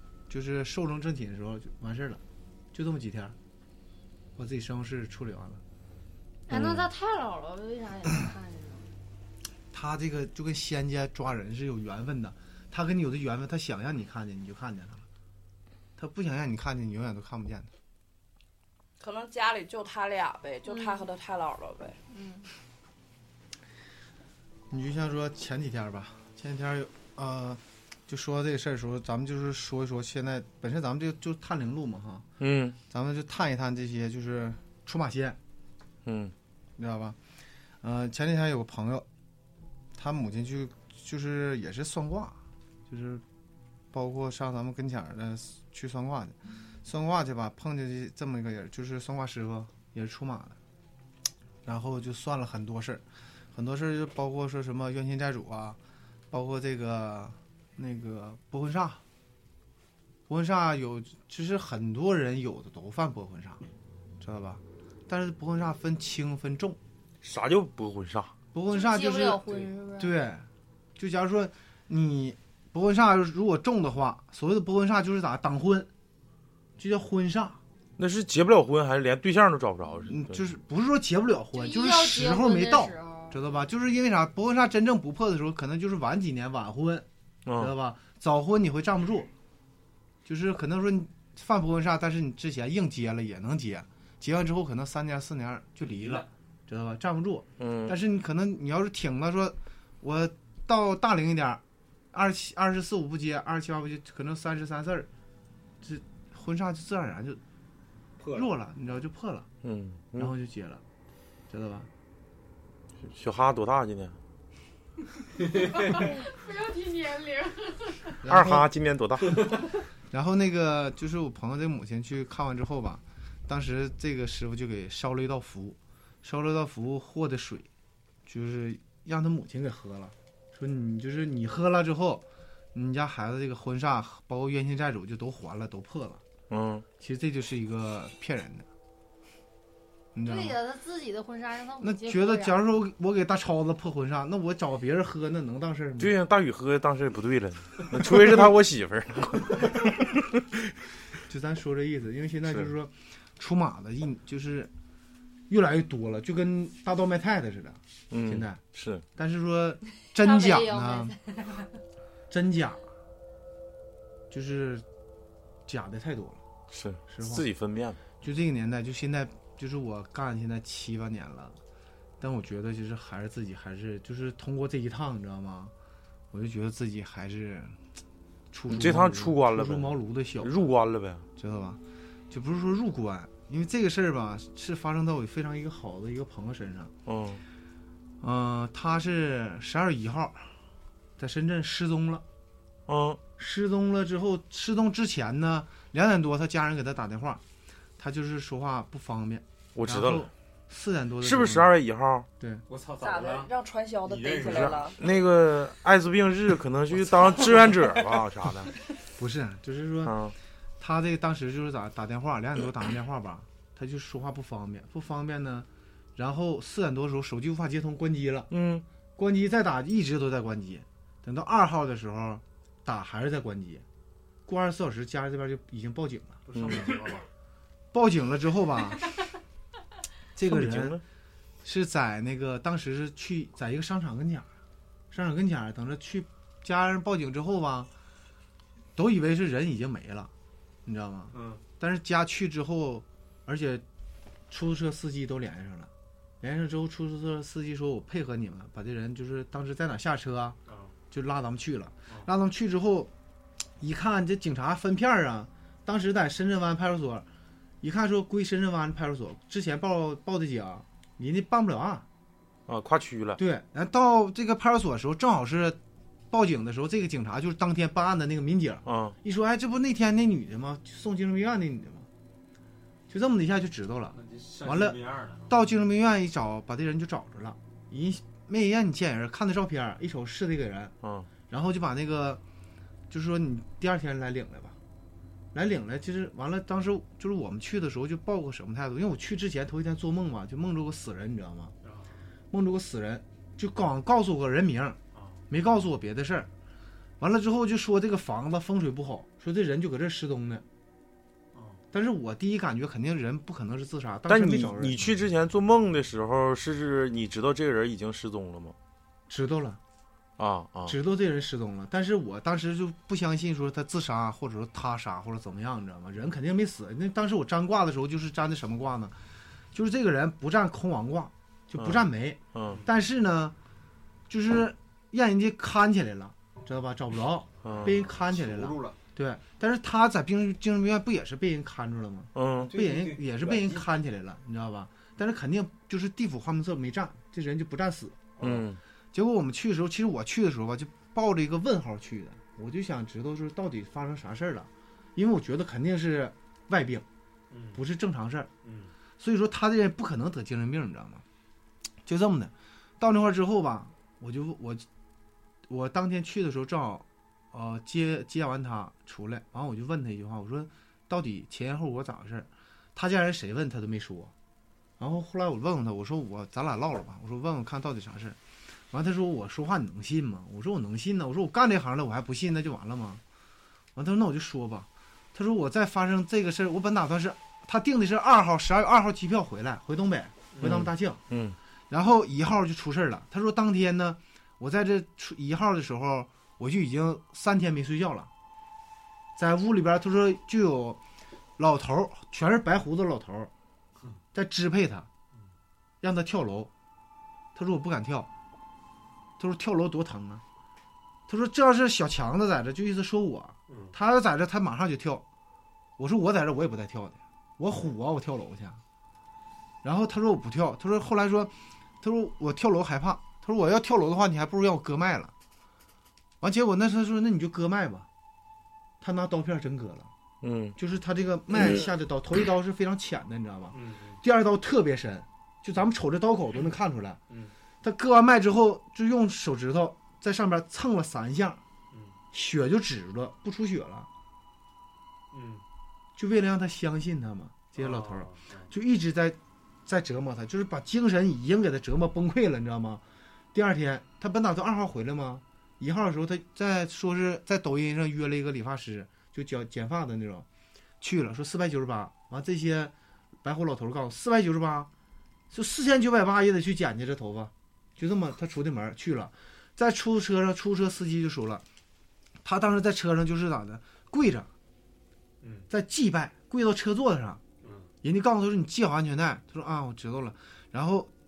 就是寿终正寝的时候就完事儿了，就这么几天儿，把自己身后事处理完了。哎，那他太姥姥为啥也能看 见呢？他这个就跟仙家抓人是有缘分的，他跟你有的缘分，他想让你看见你就看见他了，他不想让你看见，你永远都看不见他。可能家里就他俩呗，就他嗯和他太姥姥呗。嗯，你就像说前几天吧，前几天有呃，就说这个事儿的时候，咱们就是说一说现在本身咱们这就探灵路嘛哈，嗯咱们就探一探这些就是出马仙，嗯你知道吧？呃，前几天有个朋友，他母亲去就是也是算卦，就是包括上咱们跟前儿的去算卦去，算卦去吧，碰见这这么一个人，就是算卦师傅，也是出马的，然后就算了很多事儿，很多事儿就包括说什么冤亲债主啊，包括这个那个剥婚煞。剥婚煞有，其实很多人有的都犯剥婚煞，知道吧？但是剥婚煞分轻分重，啥叫不婚煞？不婚煞结就不是了婚是不是？对，就假如说你不婚煞如果中的话，所谓的不婚煞就是咋挡婚，就叫婚煞。那是结不了婚，还是连对象都找不着？嗯，对就是不是说结不了婚，就是要结时候婚没的到，时候知道吧？就是因为啥？不婚煞真正不破的时候，可能就是晚几年晚婚，知道嗯，吧？早婚你会站不住，就是可能说你犯不婚煞，但是你之前硬结了也能结，结完之后可能三年四年就离了，知道吧？站不住。但嗯，是你可能你要是挺了，说我到大龄一点儿，二七二十四五不接，二十七八不接，可能三十三四儿，这婚煞就自然而然就破了。弱了，你知道就破了，嗯，然嗯，后就结了，知道吧？小哈多大今年？不要提年龄，二然后哈今年多大？然后那个就是我朋友的母亲去看完之后吧，当时这个师傅就给烧了一道符，烧了一道符和的水，就是让他母亲给喝了，说你就是你喝了之后，你家孩子这个婚煞包括冤亲债主就都还了，都破了。嗯，其实这就是一个骗人的，你知道对吗？呀，他自己的婚纱让他母那亲觉得，喝呀假如说我我给大超子破婚纱，那我找别人喝，那能当事儿吗？对呀，大宇喝当时也不对了，那除非是他我媳妇儿。就咱说这意思，因为现在是就是说，出马的一就是越来越多了，就跟大道卖菜的似的。嗯，现在，是但是 说真假他们也有卖呢，真假就是假的太多了。是实话自己分辨吧。就这个年代，就现在，就是我干现在七八年了，但我觉得就是还是自己还是就是通过这一趟，你知道吗？我就觉得自己还是初出你这趟茅庐出关了初出呗茅庐的小入关了呗。知道吧？就不是说入关，因为这个事儿吧，是发生到我非常一个好的一个朋友身上。嗯嗯、他是十二月一号在深圳失踪了。嗯失踪了之后，失踪之前呢，两点多他家人给他打电话，他就是说话不方便。我知道了，。四点多的是不是十时候？二月一号？我操，咋的的了？？让传销的你逮认起识来啊了？那个艾滋病日可能去当志愿者 吧，啥的。不是，就是说嗯他这个当时就是咋打电话，两点多打完电话吧，他就说话不方便，不方便呢。然后四点多的时候手机无法接通，关机了。嗯关机再打，一直都在关机。等到二号的时候，打还是在关机。过二十四小时，家里这边就已经报警了。不是上北京了吗？报警了之后吧，这个上北京人了是在那个当时是去在一个商场跟前儿，商场跟前儿等着去家人报警之后吧，都以为是人已经没了，你知道吗？嗯，但是家去之后，而且出租车司机都联系上了，联系上之后，出租车司机说：“我配合你们，把这人就是当时在哪下车啊啊，就拉咱们去了。啊拉咱们去之后，一看这警察分片儿啊，当时在深圳湾派出所，一看说归深圳湾派出所，之前报报的警，人家办不了案。啊，跨区了。对，然后到这个派出所的时候，正好是报警的时候，这个警察就是当天办案的那个民警。”嗯一说，哎，这不那天那女的吗？送精神病院那女的吗？就这么的一下就知道了。那就像完了这样了。到精神病院一找，把这人就找着了。人没让你见人，看他照片儿，一瞅是这个人，嗯然后就把那个，就是说你第二天来领来吧，来领来。其实完了，当时就是我们去的时候就抱个什么态度？因为我去之前头一天做梦嘛，就梦着个死人，你知道吗？啊梦着个死人，就光告诉我个人名儿，没告诉我别的事儿。完了之后就说这个房子风水不好，说这人就搁这儿失踪呢。但是我第一感觉肯定人不可能是自杀，当但时没你找人你去之前做梦的时候，是指你知道这个人已经失踪了吗？知道了，啊啊，知道这人失踪了，但是我当时就不相信说他自杀或者说他杀或者怎么样，你知道吗？人肯定没死。那当时我占卦的时候就是占的什么卦呢？就是这个人不占空亡卦，就不占霉，嗯但是呢，就是让人家看起来了，知道吧？找不着，被嗯人看起来扶了。住了，对，但是他在病精神病院不也是被人看住了吗？嗯，对被对人对也是被人对看起来了，你知道吧？但是肯定就是地府花名册没占，这人就不占死。嗯结果我们去的时候，其实我去的时候吧，就抱着一个问号去的，我就想知道说到底发生啥事儿了，因为我觉得肯定是外病，嗯不是正常事儿。嗯，所以说他这人不可能得精神病，你知道吗？就这么的，到那块儿之后吧，我就我我当天去的时候正好，呃接接完他出来，完我就问他一句话，我说到底前因后果咋回事儿？他家人谁问他都没说。然后后来我问问他，我说我咱俩唠唠吧，我说问问看到底啥事儿。完，他说我说话你能信吗？我说我能信呢。我说我干这行了，我还不信，那就完了吗？完，他说那我就说吧。他说我再发生这个事儿，我本打算是他订的是二号十二月二号机票回来，回东北，回咱们大庆。嗯，然后一号就出事儿了。他说当天呢，我在这出一号的时候，我就已经三天没睡觉了，在屋里边，他说就有老头儿，全是白胡子老头儿在支配他，让他跳楼。他说我不敢跳，他说跳楼多疼啊。他说这要是小强子在这，就意思说我嗯，他要在这，他马上就跳。我说我在这，我也不带跳的，我虎啊，我跳楼去。然后他说我不跳，他说后来说，他说我跳楼害怕，他说我要跳楼的话，你还不如让我割脉了。完，结果那他说那你就割脉吧，他拿刀片真割了，嗯，就是他这个脉下的刀，头一刀是非常浅的，你知道吧？嗯第二刀特别深，就咱们瞅这刀口都能看出来。嗯，他割完脉之后，就用手指头在上边蹭了三下嗯，血就止住了，不出血了，嗯，就为了让他相信他嘛。这些老头儿啊，就一直在在折磨他，就是把精神已经给他折磨崩溃了，你知道吗？第二天，他本打算二号回来吗？一号的时候，他在说是在抖音上约了一个理发师，就剪剪发的那种，去了说四百九十八，完这些白胡老头儿告诉四百九十八，就四千九百八也得去剪去这头发，就这么他出的门儿去了，在出租车上，出租车司机就说了，他当时在车上就是咋的跪着嗯，在祭拜，跪到车座子上，嗯人家告诉他说你系好安全带，他说啊我知道了，然后